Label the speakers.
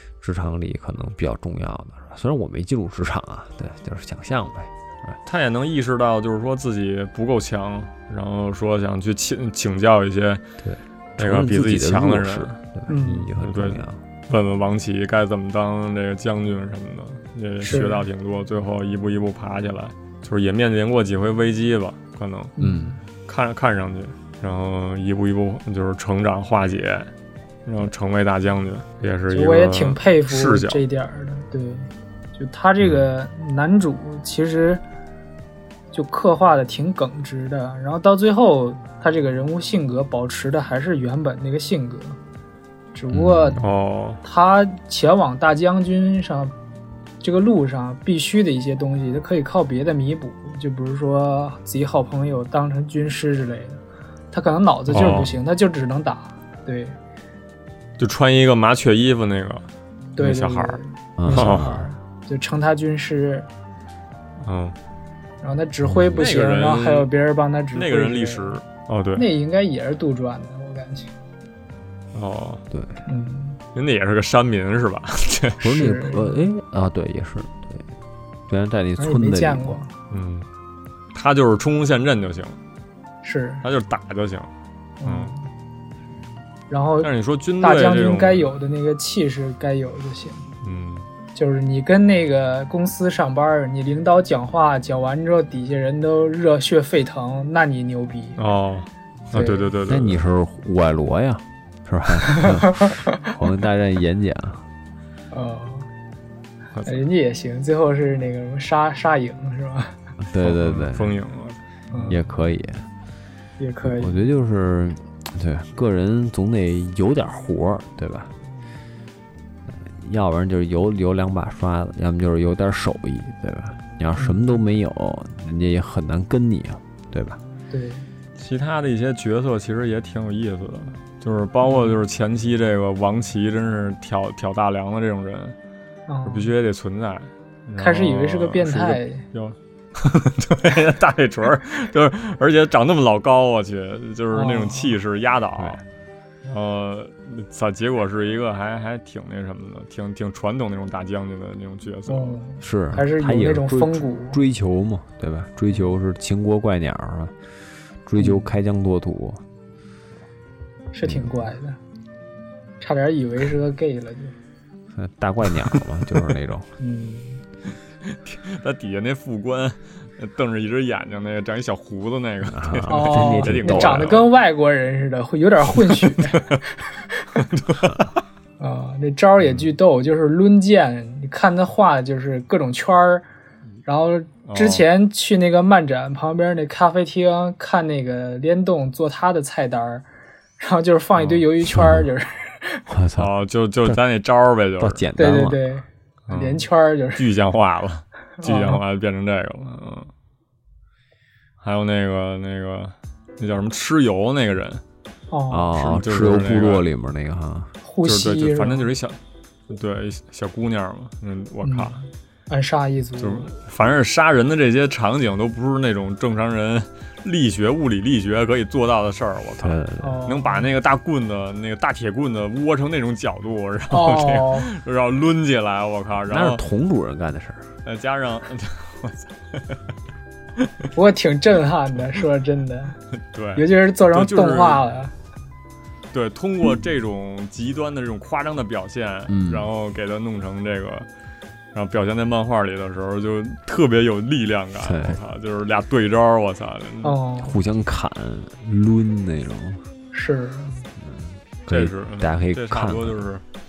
Speaker 1: 职场里可能比较重要的，是吧？虽然我没进入职场啊，对，就是想象呗。
Speaker 2: 他也能意识到，就是说自己不够强，然后说想去请请教一些
Speaker 1: 对
Speaker 2: 那个比
Speaker 1: 自
Speaker 2: 己
Speaker 1: 的
Speaker 2: 强
Speaker 1: 弱
Speaker 2: 人，
Speaker 1: 势，对吧？
Speaker 3: 嗯
Speaker 1: 你很重
Speaker 2: 对
Speaker 1: 要。
Speaker 2: 问问王琦该怎么当这个将军什么的，也
Speaker 3: 是
Speaker 2: 学到挺多。最后一步一步爬起来，就是也面临过几回危机吧，可能
Speaker 1: 嗯，
Speaker 2: 看看上去，然后一步一步就是成长化解，然后成为大将军，也是一个
Speaker 3: 我也挺佩服
Speaker 2: 视角嗯
Speaker 3: 这一点儿的。对，就他这个男主其实就刻画的挺耿直的，然后到最后他这个人物性格保持的还是原本那个性格，只不过
Speaker 2: 哦，
Speaker 3: 他前往大将军上这个路上必须的一些东西，他可以靠别的弥补，就比如说自己好朋友当成军师之类的，他可能脑子就是
Speaker 2: 哦
Speaker 3: 不行，他就只能打。对
Speaker 2: 就穿一个麻雀衣服那个
Speaker 3: 对，
Speaker 2: 那小
Speaker 3: 对
Speaker 2: 孩
Speaker 3: 对
Speaker 2: 儿，
Speaker 1: 嗯
Speaker 3: 那 小孩儿，就称他军师，
Speaker 2: 嗯，
Speaker 3: 然后他指挥不行，
Speaker 2: 那个人
Speaker 3: 然后还有别人帮他指挥。
Speaker 2: 那个人历史，哦对，
Speaker 3: 那应该也是杜撰的，我感觉。
Speaker 2: 哦，
Speaker 3: 嗯，
Speaker 2: 那也是个山民 是吧？
Speaker 1: 不是
Speaker 3: 是
Speaker 1: 那个呃，哎啊，对，也是对，虽然在那
Speaker 3: 反
Speaker 1: 村
Speaker 3: 正也
Speaker 1: 子
Speaker 3: 没
Speaker 1: 里
Speaker 3: 见
Speaker 1: 头
Speaker 3: 过，
Speaker 2: 嗯，他就是冲锋陷阵就行，
Speaker 3: 是
Speaker 2: 他就是打就行。嗯，
Speaker 3: 然后
Speaker 2: 但是你说军队
Speaker 3: 大将
Speaker 2: 这
Speaker 3: 军
Speaker 2: 种
Speaker 3: 该，有的那个气势该有就行。
Speaker 2: 嗯，
Speaker 3: 就是你跟那个公司上班儿，你领导讲话讲完之后，底下人都热血沸腾，那你牛逼。
Speaker 1: 嗯
Speaker 2: 哦，啊，对
Speaker 3: 对
Speaker 2: 对对对，
Speaker 1: 那你是我爱罗呀，是 吧？黄金大战啊演讲，
Speaker 3: 哦，人家也行，最后是那个什么杀杀赢是吧？
Speaker 1: 对对对，
Speaker 2: 风影啊了，
Speaker 3: 嗯，
Speaker 1: 也可以。
Speaker 3: 也可以
Speaker 1: 我。觉得就是，对，个人总得有点活儿，对吧？要不然就是有有两把刷子，要么就是有点手艺，对吧？你要什么都没有，人家也很难跟你啊，对吧？
Speaker 3: 对，
Speaker 2: 其他的一些角色其实也挺有意思的，就是包
Speaker 3: 嗯
Speaker 2: 括就是前期这个王琦真是挑挑大梁的这种人，
Speaker 3: 嗯
Speaker 2: 必须也得存在。然后
Speaker 3: 开始以为是
Speaker 1: 哦
Speaker 3: 个变态，
Speaker 2: 有， 对，大嘴唇儿，就是而且长那么老高，啊我去，就是那种气势压倒。呃，咋结果是一个还还挺那什么的，挺挺传统那种大将军的那种角色。
Speaker 3: 嗯，
Speaker 1: 是，
Speaker 3: 还是有
Speaker 1: 他也
Speaker 3: 那种
Speaker 1: 追
Speaker 3: 风骨。
Speaker 1: 追求嘛，对吧？追求是秦国怪鸟啊，追
Speaker 3: 嗯
Speaker 1: 求开疆拓土，
Speaker 3: 是挺乖的，
Speaker 1: 嗯
Speaker 3: 差点以为是个 gay 了就。
Speaker 1: 呃大怪鸟嘛，就是那 种。
Speaker 3: 嗯，
Speaker 2: 他底下那副官呃瞪着一只眼睛，那个长一小胡子那个，
Speaker 3: 哦
Speaker 1: 啊真，的挺
Speaker 3: 那
Speaker 2: 啊
Speaker 1: 逗
Speaker 3: 长得
Speaker 1: 的。
Speaker 3: 跟外国人似的，会有点混 血。啊，那招儿也巨逗，就是抡剑。你看他画的就是各种圈儿，然后
Speaker 2: 哦
Speaker 3: 之前去那个漫展旁边那咖啡厅看那个联动做他的菜单儿，然后就是放一堆鱿鱼圈儿，就是
Speaker 1: 我操，
Speaker 2: 哦，就就咱那招儿呗，就
Speaker 1: 倒
Speaker 2: 是
Speaker 1: 简
Speaker 3: 对
Speaker 1: 单
Speaker 3: 对
Speaker 1: 了。
Speaker 3: 对，
Speaker 2: 嗯
Speaker 3: 连圈儿就是。
Speaker 2: 具象化了，具象化就变成这个了。嗯，还有那个那个那叫什么蚩尤那个人，
Speaker 1: 啊，
Speaker 3: 哦，
Speaker 2: 是就
Speaker 1: 蚩
Speaker 2: 是
Speaker 1: 尤
Speaker 2: 那
Speaker 1: 部
Speaker 2: 个啊
Speaker 1: 落里面那个哈，
Speaker 3: 呼
Speaker 2: 就是对，
Speaker 3: 吸
Speaker 2: 就是
Speaker 3: 吧
Speaker 2: 反正就是一小，对一小姑娘嘛，嗯，我靠，
Speaker 3: 暗杀一族，
Speaker 2: 就是反正是杀人的这些场景都不是那种正常人力学物理力学可以做到的事儿，我操。
Speaker 1: 对，
Speaker 3: 哦
Speaker 2: 能把那个大棍子、那个大铁棍子窝成那种角度，然后这个、
Speaker 3: 哦，
Speaker 2: 然后抡起来，我靠，然
Speaker 1: 那
Speaker 2: 后
Speaker 1: 是同主人干的事儿。
Speaker 2: 呃加上
Speaker 3: 不过挺震撼的，说真的，尤
Speaker 2: 对
Speaker 3: 其是做成
Speaker 2: 就就是
Speaker 3: 动画了，
Speaker 2: 对，通过这种极端的这种夸张的表现，
Speaker 1: 嗯
Speaker 2: 然后给它弄成这个，然后表现在漫画里的时候就特别有力量感，
Speaker 1: 对
Speaker 2: 我操，就是俩对嗯招儿，我操，
Speaker 3: 哦，
Speaker 1: 互相砍、抡那种，
Speaker 3: 是
Speaker 1: 可以
Speaker 2: 这是
Speaker 1: 大家可以
Speaker 2: 嗯这差
Speaker 1: 看
Speaker 2: 不多
Speaker 1: 看，
Speaker 2: 就是